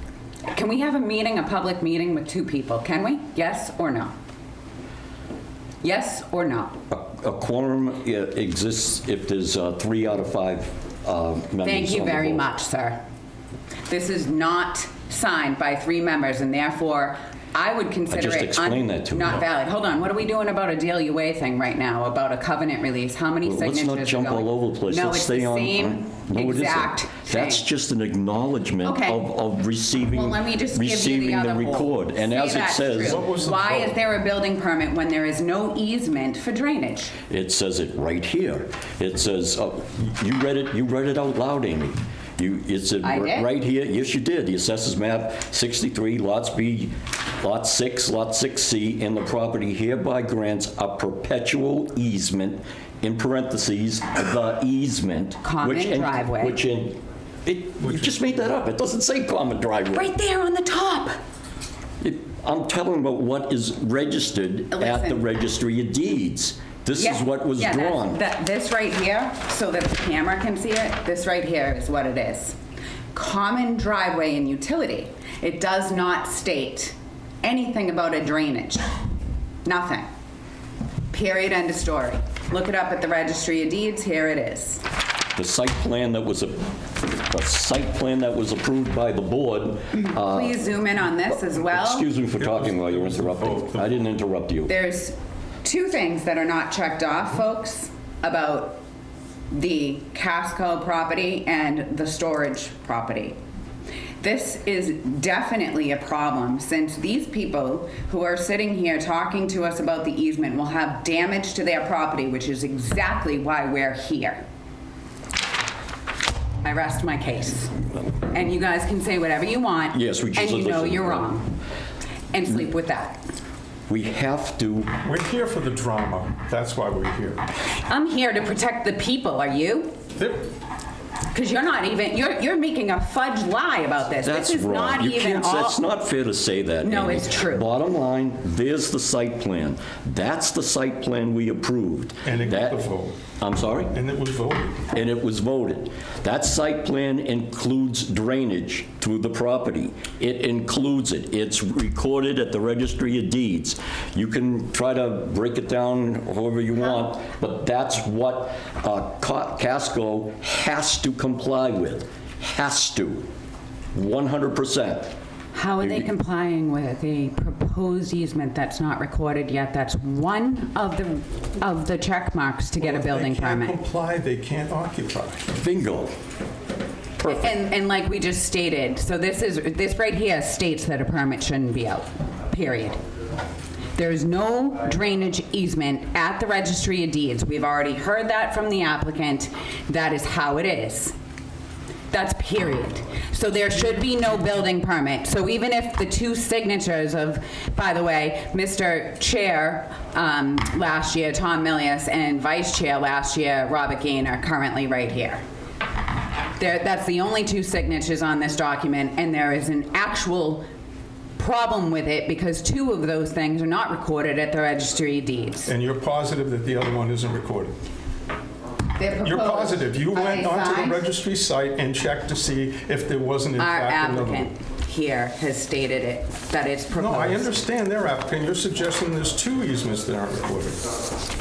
Can we have a meeting, a public meeting with two people? Can we? Yes or no? Yes or no? A a quorum i- exists if there's uh, three out of five uh, members on the Thank you very board. much, sir. This is not signed by three members, and therefore, I would consider just it... un- explained that to Not you. valid. Hold on, what are we doing about a DLUA thing right now, about a covenant release? How many Well, Let's signatures are going? not jump all over the place. No, Let's it's the stay on. same No, it isn't. exact That's thing. just an acknowledgement Okay. of, of receiving, Well, let me just give you the receiving other the hole. record. And See, as it that's says, true. was the Why vote? is there a building permit when there is no easement for drainage? it says it right here. It says, uh, you read it, you read it out loud, Amy. You, it's a- I did? right here, yes, you did. The assessors map 63, lots B, lot 6, lot 6C, and the property hereby grants a perpetual easement, in parentheses, the easement. Common which in- driveway. Which in, it, you just made that up. It doesn't say common driveway. Right there on the top. It- I'm telling about what is registered at the Listen. registry of deeds. This is Yeah, what was yeah, that- drawn. That, this right here, so that the camera can see it, this right here is what it is. Common driveway and utility. It does not state anything about a drainage. Nothing. Period, end of story. Look it up at the registry of deeds, here it is. The site plan that was, a the site plan that was approved by the board, uh, Please zoom in on this as well. excuse me for talking while you're Oh, interrupting. I didn't interrupt you. There's two things that are not checked off, folks, about the Casco property and the storage property. This is definitely a problem since these people who are sitting here talking to us about the easement will have damage to their property, which is exactly why we're here. I rest my case. And you guys can say whatever you want. Yes, we just And you know listen. you're wrong. And Mm-hmm. sleep with that. We have to, We're here for the drama. That's why we're here. I'm here to protect the people, are you? There- Because you're not even, you're, you're making a fudge lie about this. that's This is wrong. not You even can't, all. that's not fair to say that. No, Amy. it's true. Bottom line, there's the site plan. That's the site plan we approved. And it That- got the vote. I'm sorry? And it was voted. and it was voted. That site plan includes drainage to the property. It includes it. It's recorded at the registry of deeds. You can try to break it down however you Uh-huh. want, but that's what uh, Ca- Casco has to comply with, has to, 100%. How are they complying with a proposed easement that's not recorded yet? That's one of the, of the check marks to get a building They permit. can't comply, they can't occupy. Bingo. Perfect. And, and like we just stated, so this is, this right here states that a permit shouldn't be out, period. There is no drainage easement at the registry of deeds. We've already heard that from the applicant. That is how it is. That's period. So there should be no building permit. So even if the two signatures of, by the way, Mr. Chair um, last year, Tom Millius, and Vice Chair last year, Robert Gain, are currently right here. There, that's the only two signatures on this document, and there is an actual problem with it because two of those things are not recorded at the registry of deeds. And you're positive that the other one isn't recorded? They're You're proposed. positive. You Are went they onto the signed? registry site and checked to see if there wasn't in Our fact another one. applicant here has stated it, that it's proposed. No, I understand their applicant. You're suggesting there's two easements that aren't recorded.